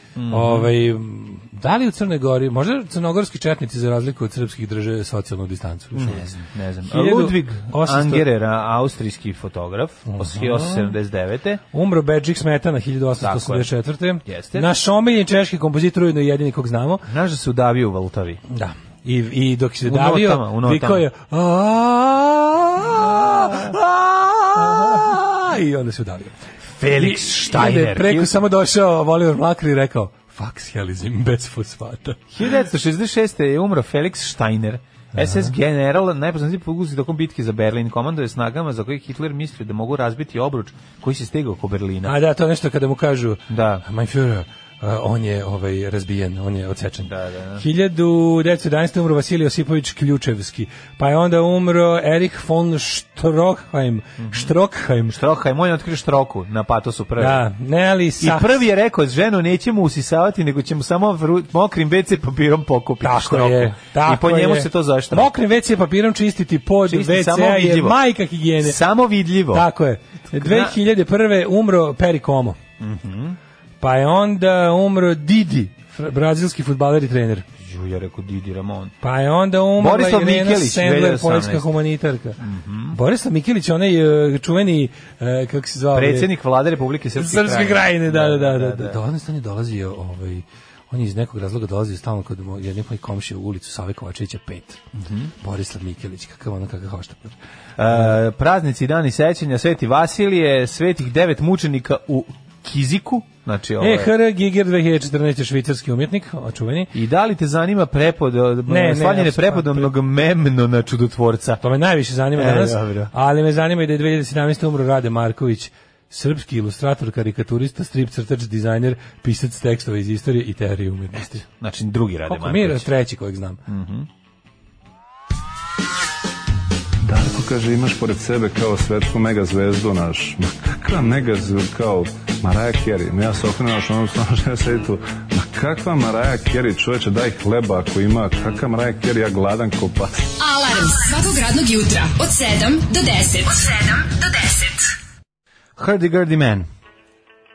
Ovaj, m, da li u Crnoj Gori, možda crnogorski četnici za razliku od srpskih drže socijalnu distancu? Ne znam. Ne znam. 1800 Ludwig Angerera, austrijski fotograf, 1879. Umro Bedžik Smetana Jeste. 1884. Naš omiljeni češki kompozitor, ujedno i jedini kog znamo. Znaš da se udavio u Valtavi? Da. I, i dok se U davio, notama, u notama. vikao je "Aaaaaa!" i onda se udavio. Felix I onda je Steiner. preko samo došao Volimir Mlakar i rekao Faksijalizam bez fosfata. 1966. je umro Felix Steiner, SS general, najpoznatiji poguznik tokom bitke za Berlin, komando je snagama za koje Hitler mislio da mogu razbiti obruč koji se stigao oko Berlina. A da, to je nešto kada mu kažu Da. Mein Führer, uh, on je ovaj, razbijen, on je odsečen. Da, da, da. 1911. umro Vasilij Osipović Ključevski, pa je onda umro Erich von Stroheim, Mhm. Stroheim, Štrohaj, moj je otkrio štroku na patosu prvi. da, Nelly I Sachs. prvi je rekao, ženu nećemo usisavati, nego ćemo samo vru- mokrim WC papirom pokupiti Tako štroku. je. Tako I po njemu je. se to zaštava. Mokrim WC papirom čistiti pod Čisti, WC samo je vidljivo. majka higijene. Samo vidljivo. Tako je. 2001. umro Peri Como. Mhm. Pa je onda umro Didi, fr- brazilski futbaler i trener. Ju, ja rekao Didi Ramon. Pa je onda umrla Borislav Irena Mikelić, Sendler, 2018. poljska humanitarka. Mhm. Borislav Mikelić, onaj e, čuveni, e, kako se zvao? Predsjednik vlade Republike Srpske, Srpske krajine, da, da, da. da, da. da. da. On je dolazio, ovaj, on je iz nekog razloga dolazio stalno kod mo- jednih mojih komšija u ulicu Save Kovačevića 5. Mhm. Borislav Mikelić, kakav ono, kakav hoštapar. E, praznici dani sećanja Sveti Vasilije, svetih devet mučenika u Kiziku, znači ovo E, je. H.R. Giger 2014. švicarski umjetnik, čuveni. I da li te zanima prepod, Ne, ne, ne, slavljene apsolutno. prepodobnog memno na čudotvorca? To me najviše zanima E, danas, dobro. ali me zanima i da je 2017. umro Rade Marković, srpski ilustrator, karikaturista, strip crtač, dizajner, pisac tekstova iz istorije i teorije umjetnosti. Znači drugi rade Koliko mi je Marković. Mm. treći kojeg znam. Darko kaže imaš pored sebe kao svetsku mega zvezdu naš. Ma kakva mega zvezdu kao Maraja Kerry. Ma ja se okrenem naš onom stvarno što ja sedi tu. Ma kakva Maraja Kerry čoveče daj hleba ako ima. Kakva Maraja Kerry ja gladan ko pas. Alarm svakog radnog jutra od 7 do 10. Od 7 do 10. Hurdy Gurdy Man.